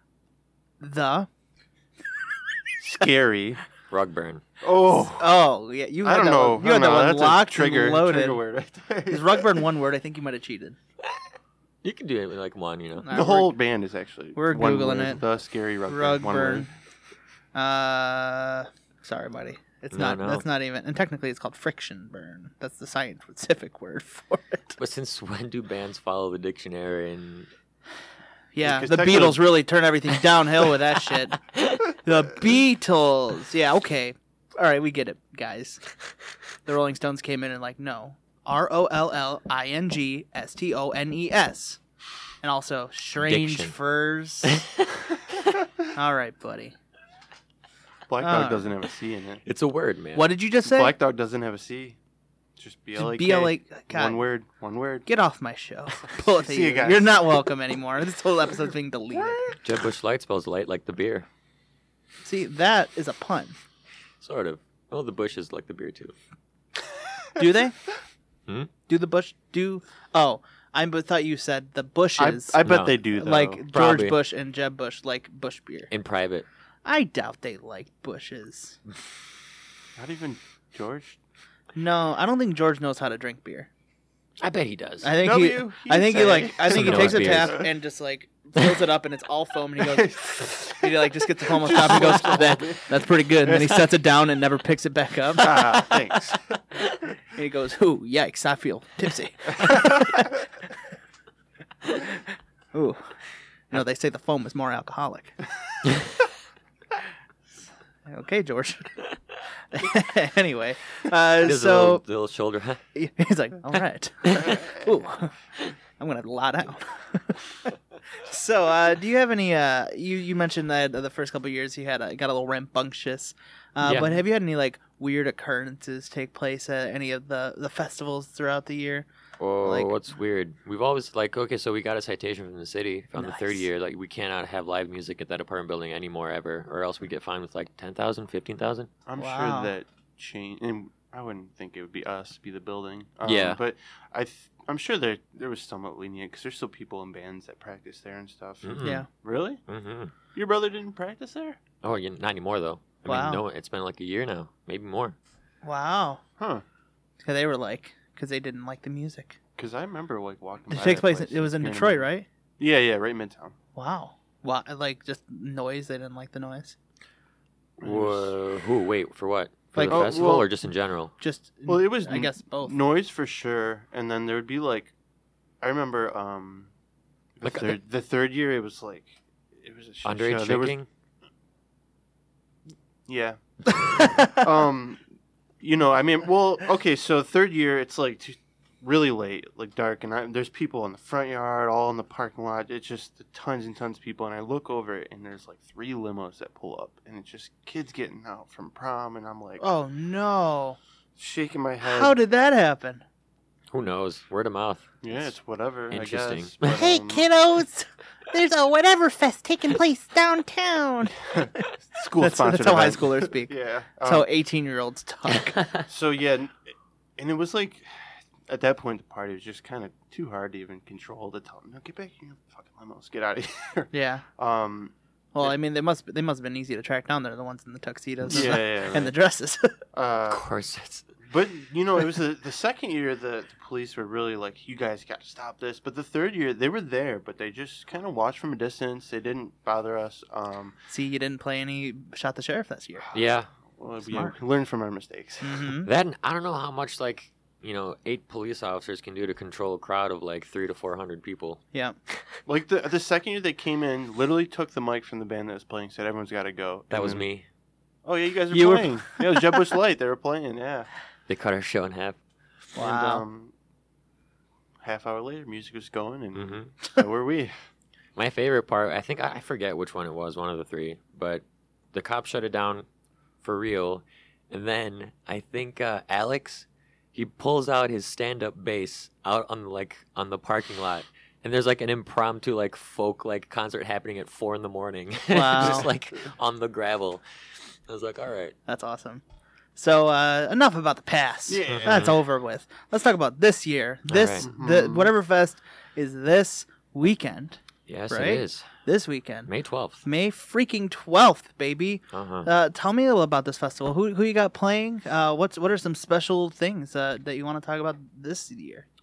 The Scary. Rugburn. Oh, oh yeah, you had I don't that know. One, you had I don't that know. one That's locked a trigger, and loaded. trigger word right there. Is Rugburn one word? I think you might have cheated. You can do it with like one, you know. All right, we're- The whole band is actually. we're one Googling word. it. The scary rug, One Rugburn. word. Uh, sorry, buddy. It's No, not. no. That's not even. And technically, it's called friction burn. That's the scientific word for it. But since when do bands follow the dictionary? And Yeah, Because the technically- Beatles really turn everything downhill with that shit. The Beatles. Yeah. Okay. All right, we get it, guys. The Rolling Stones came in and like, no, R O L L I N G S T O N E S, and also strange Diction. furs. All right, buddy. Black Ah. dog doesn't have a C in it. it's a word, man. What did you just say? Black dog doesn't have a C. Just B L A K. Just BLA. God, One word. One word. Get off my show. Both of See you you. guys. You're not welcome anymore. This whole episode's being deleted. Jeb Bush Light spells light like the beer. See, that is a pun. Sort of. Well, the Bush is like the beer too. Do they? Hmm? Do the Bush do Oh, I b- thought you said the I, Bushes I bet No. they do though. like Probably. George Bush and Jeb Bush like Bush beer. In private. I doubt they like Bushes. not even George. No, I don't think George knows how to drink beer. I bet he does. I think W, he, I he'd think he say. like I think he Some takes a knows tap beers. and just like fills it up and it's all foam and he goes and he like just gets the foam on top and goes that that's pretty good and then he sets it down and never picks it back up. ah, thanks. And he goes, "Ooh, yikes! I feel tipsy." Ooh, no, they say the foam is more alcoholic. okay, George. anyway, uh, Does a so little, little shoulder. huh? he's like, "All right, ooh, I'm gonna have to lie down." so, uh, do you have any? Uh, you you mentioned that the first couple of years you had uh, got a little rambunctious, uh, Yeah. but have you had any like weird occurrences take place at any of the the festivals throughout the year? Oh, Like- what's weird? We've always like okay, so we got a citation from the city on the third Nice. year. Like we cannot have live music at that apartment building anymore ever, or else we get fined with like 10,000, 15,000. I'm Wow. sure that change, and I wouldn't think it would be us, be the building. Um, Yeah. but I, th- I'm sure there there was somewhat lenient because there's still people in bands that practice there and stuff. Mm. Yeah. Really? Mm-hmm. Your brother didn't practice there? Oh, yeah, not anymore though. I Wow. mean, no, it's been like a year now, maybe more. Wow. Huh? 'Cause they were like, because they didn't like the music. Because I remember like walking. It by takes that place. place It was in here Detroit, Mid- right? Yeah, yeah, right midtown. Wow. Wow. Like just noise. They didn't like the noise. It was- Whoa, who? Wait, for what? For Like- the Oh, festival well- or just in general? Just. Well, it was I n- guess both. noise for sure, and then there would be like, I remember um, the, Like, uh, third, the third year it was like, it was a shit Underage show. There was- drinking? yeah. um, you know, I mean, well, okay, so third year it's like t- really late, like dark, and I, there's people in the front yard, all in the parking lot. It's just tons and tons of people, and I look over and there's like three limos that pull up, and it's just kids getting out from prom, and I'm like Oh no! shaking my head. How did that happen? Who knows? Word of mouth. yeah, it's whatever. I Interesting. guess, but, um, kiddos! There's a whatever fest taking place downtown. School that's, sponsored that's how high event. schoolers speak. Yeah. That's um, how 18 year olds talk. So yeah, n- and it was like at that point the party was just kind of too hard to even control to tell them, no, get back in your fucking limos, get out of here. yeah. Um, Well, I mean, they must they must have been easy to track down. They're the ones in the tuxedos and, yeah, the, yeah, and the dresses. right. of uh, course, it's but you know, it was the, the second year the, the police were really like, you guys got to stop this. But the third year they were there, but they just kind of watched from a distance. They didn't bother us. Um, See, you didn't play any shot the sheriff this year. yeah. well, we Smart. learned from our mistakes. hmm That and I don't know how much like you know eight police officers can do to control a crowd of like three to four hundred people. Yeah. Like the the second year they came in, literally took the mic from the band that was playing, said everyone's got to go. That And was Mm-hmm. then- me. Oh yeah, you guys were You were- playing. yeah, it was Jeb Bush Light. They were playing. Yeah. They cut our show in half. And, Wow. um, half hour later, music was going, and Mm-hmm. hmm so were we. My favorite part, I think I I forget which one it was, one of the three, but the cops shut it down for real. And then I think uh, Alex, he pulls out his stand-up bass out on the, like on the parking lot, and there's like an impromptu like folk like concert happening at four in the morning, Wow. just like on the gravel. I was like, all right, That's awesome. So uh, enough about the past. Yeah. That's over with. Let's talk about this year. This right. the Mhm. whatever fest is this weekend. yes, Right? it is This weekend. May twelfth. May freaking twelfth, baby. Uh-huh. Uh, tell me a little about this festival. Who who you got playing? Uh, what's what are some special things uh, that you want to talk about this year?